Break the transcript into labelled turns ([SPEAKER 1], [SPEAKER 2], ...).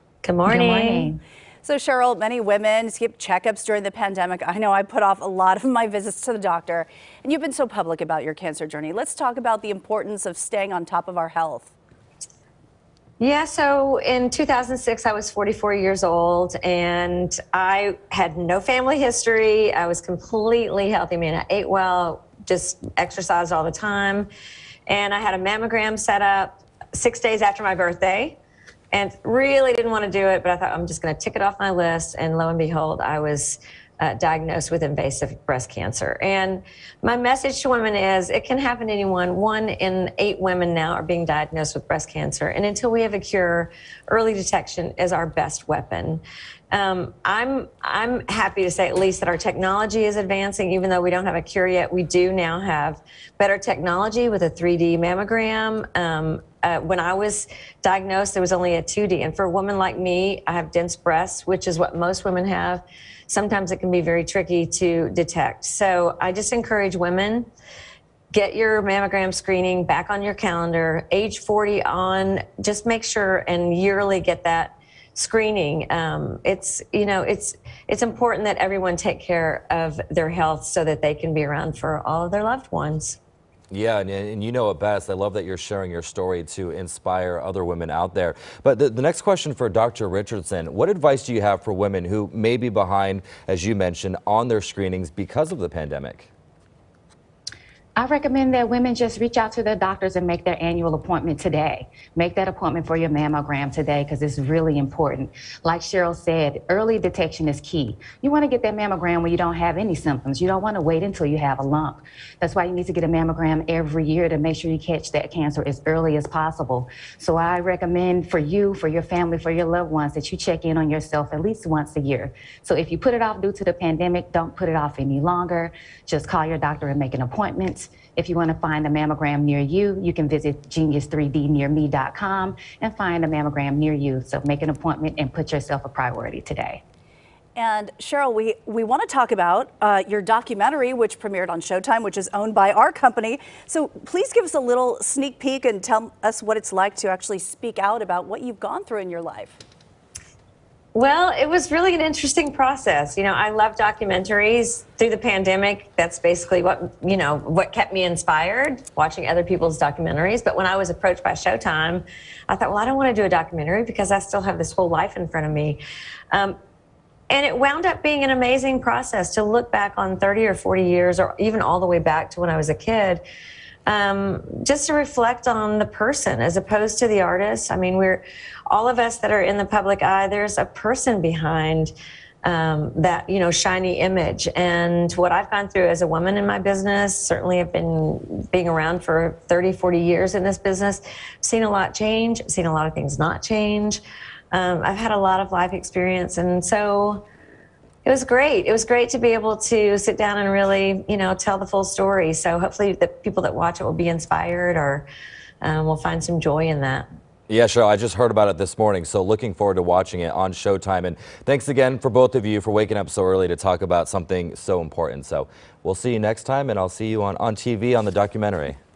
[SPEAKER 1] Good morning. Good morning.
[SPEAKER 2] So Sheryl, many women skip checkups during the pandemic. I know I put off a lot of my visits to the doctor, and you've been so public about your cancer journey. Let's talk about the importance of staying on top of our health.
[SPEAKER 1] Yeah, so in 2006, I was 44 years old and I had no family history. I was completely healthy. I mean, I ate well, just exercised all the time. And I had a mammogram set up six days after my birthday and really didn't want to do it, but I thought I'm just going to tick it off my list. And lo and behold, I was uh, diagnosed with invasive breast cancer. And my message to women is it can happen to anyone. One in eight women now are being diagnosed with breast cancer. And until we have a cure, early detection is our best weapon. Um, I'm I'm happy to say at least that our technology is advancing, even though we don't have a cure yet. We do now have better technology with a 3D mammogram. Um, uh, when I was diagnosed, there was only a 2D, and for a woman like me, I have dense breasts, which is what most women have. Sometimes it can be very tricky to detect. So I just encourage women get your mammogram screening back on your calendar, age 40 on, just make sure and yearly get that screening. Um, it's you know it's it's important that everyone take care of their health so that they can be around for all of their loved ones.
[SPEAKER 3] Yeah, and, and, you know it best. I love that you're sharing your story to inspire other women out there. But the, the next question for Dr. Richardson, what advice do you have for women who may be behind, as you mentioned, on their screenings because of the pandemic?
[SPEAKER 4] I recommend that women just reach out to their doctors and make their annual appointment today. Make that appointment for your mammogram today because it's really important. Like Sheryl said, early detection is key. You want to get that mammogram when you don't have any symptoms. You don't want to wait until you have a lump. That's why you need to get a mammogram every year to make sure you catch that cancer as early as possible. So I recommend for you, for your family, for your loved ones that you check in on yourself at least once a year. So if you put it off due to the pandemic, don't put it off any longer. Just call your doctor and make an appointment. If you want to find a mammogram near you, you can visit genius3dnearme.com and find a mammogram near you. So make an appointment and put yourself a priority today.
[SPEAKER 2] And Sheryl, we, we want to talk about uh, your documentary, which premiered on Showtime, which is owned by our company. So please give us a little sneak peek and tell us what it's like to actually speak out about what you've gone through in your life.
[SPEAKER 1] Well, it was really an interesting process. You know, I love documentaries through the pandemic. That's basically what, you know, what kept me inspired, watching other people's documentaries. But when I was approached by Showtime, I thought, well, I don't want to do a documentary because I still have this whole life in front of me. Um, and it wound up being an amazing process to look back on 30 or 40 years, or even all the way back to when I was a kid um, just to reflect on the person as opposed to the artist. I mean, we're all of us that are in the public eye, there's a person behind um, that, you know, shiny image. And what I've gone through as a woman in my business, certainly have been being around for 30, 40 years in this business, seen a lot change, seen a lot of things not change. Um, I've had a lot of life experience. And so, it was great. It was great to be able to sit down and really, you know, tell the full story. So hopefully the people that watch it will be inspired or um, will find some joy in that.
[SPEAKER 3] Yeah, sure. I just heard about it this morning, so looking forward to watching it on Showtime. And thanks again for both of you for waking up so early to talk about something so important. So we'll see you next time, and I'll see you on, on TV on the documentary.